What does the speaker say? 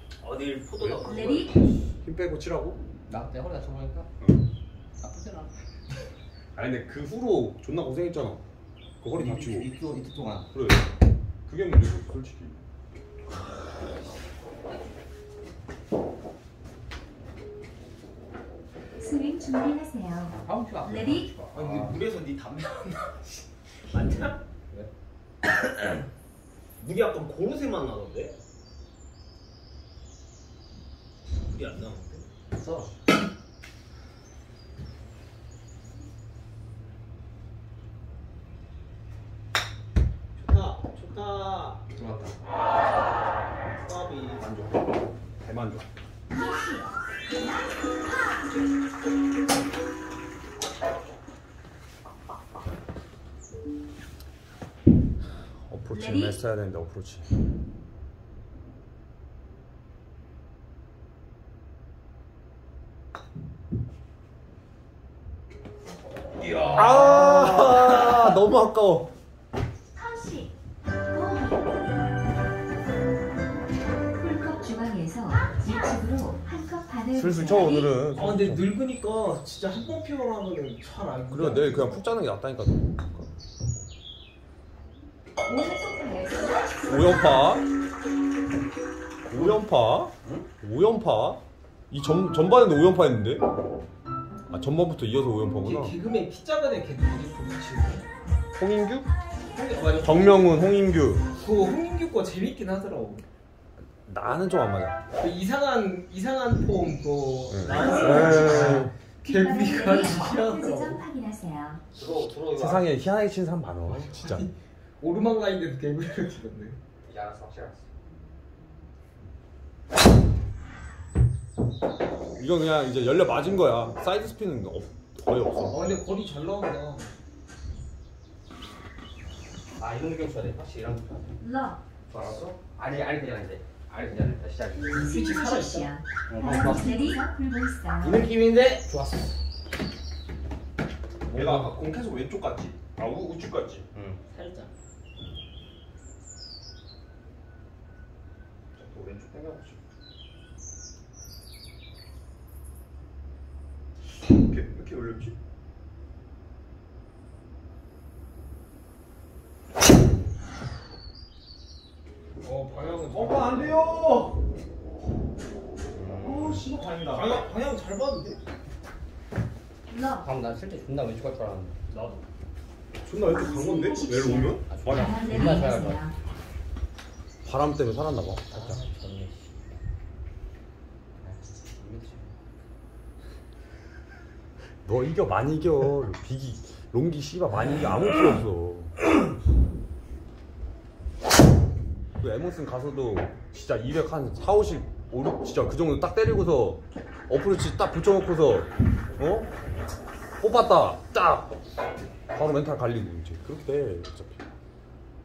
어 내일 포도 나. 레디 힘 빼고 치라고? 나내 허리 다쳐보니까 응. 않아 아니, 근데 그 후로 존나 고생했잖아. 그 허리 다치고. 이틀 이틀 동안 그래. 그게 문제고, 솔직히. 스윙 준비하세요. 파운티가 레디? 아니 근데 물에서 네 담배 안 나. 맞냐? 왜? 물이 약간 고르쇠 맛 나던데? 물이 안 나는데? 써 좋다 좋다 들어갔다 까비 만족. 대만족. 어프로치를? 했어야 되는데, 어프로치. 아, 너무 아까워. 슬슬 쳐, 오늘은. 아 근데 늙으니까 진짜 한 번 피워가면은 잘 알고 그래, 내일 그냥 푹 자는 게 낫다니까. 오연파. 오연파. 오연파. 이 전, 전반에도 오연파 했는데? 아, 전반부터 이어서 오연파구나. 걔 개그맨 피 작은 애걔 누구지 도대체 홍인규? 홍- 어. 정명훈, 홍인규. 그거 홍인규 거 재밌긴 하더라고 나는 좀 안 맞아. 그 이상한 이상한 폼또 응. 나오는 에이, 개구리가 희한하더라고 확인하세요. 들어 들어 세상에 희한하게 친 사람 많아. 진짜. 오르막 라인에도 개구리가 치던데 이제 알았어 알았어 이건 그냥 이제 열려 맞은 거야. 사이드 스피는 없, 거의 없어. 아 근데 거리 잘 나온다 아 이런 느낌 줘야 돼 확실히 이런 느낌 러 알았어? 아니 아니 괜찮아 이제 아니 일단. 어, 레디 있어. 이 느낌인데 좋았어 얘가 아까 공 계속 왼쪽 갔지? 아 우, 우측 갔지? 응 살짝. 또 왼쪽 당겨보지 이렇게, 이렇게 올렸지? 어 어, 안 돼요! 어, 씨발 다행이다. 방향 방향 잘 봤는데. 러 방금 난 실제 존나 왼쪽 갈 줄 알았는데 나도. 존나 왼쪽 간 건데? 얘를 오면? 아, 맞아. 레디 존나 잘 해주세요. 바람 때문에 살았나 봐. 아 좋네 너 이겨 많이 이겨. 비기 롱기 씨발 많이 이겨 아무 필요 없어. 그 에몬슨 가서도 진짜 200 한 4, 50, 5, 6 진짜 그 정도 딱 때리고서 어프로치 딱 붙여놓고서 어? 뽑았다. 딱! 바로 멘탈 갈리고 이제 그렇게 돼 어차피.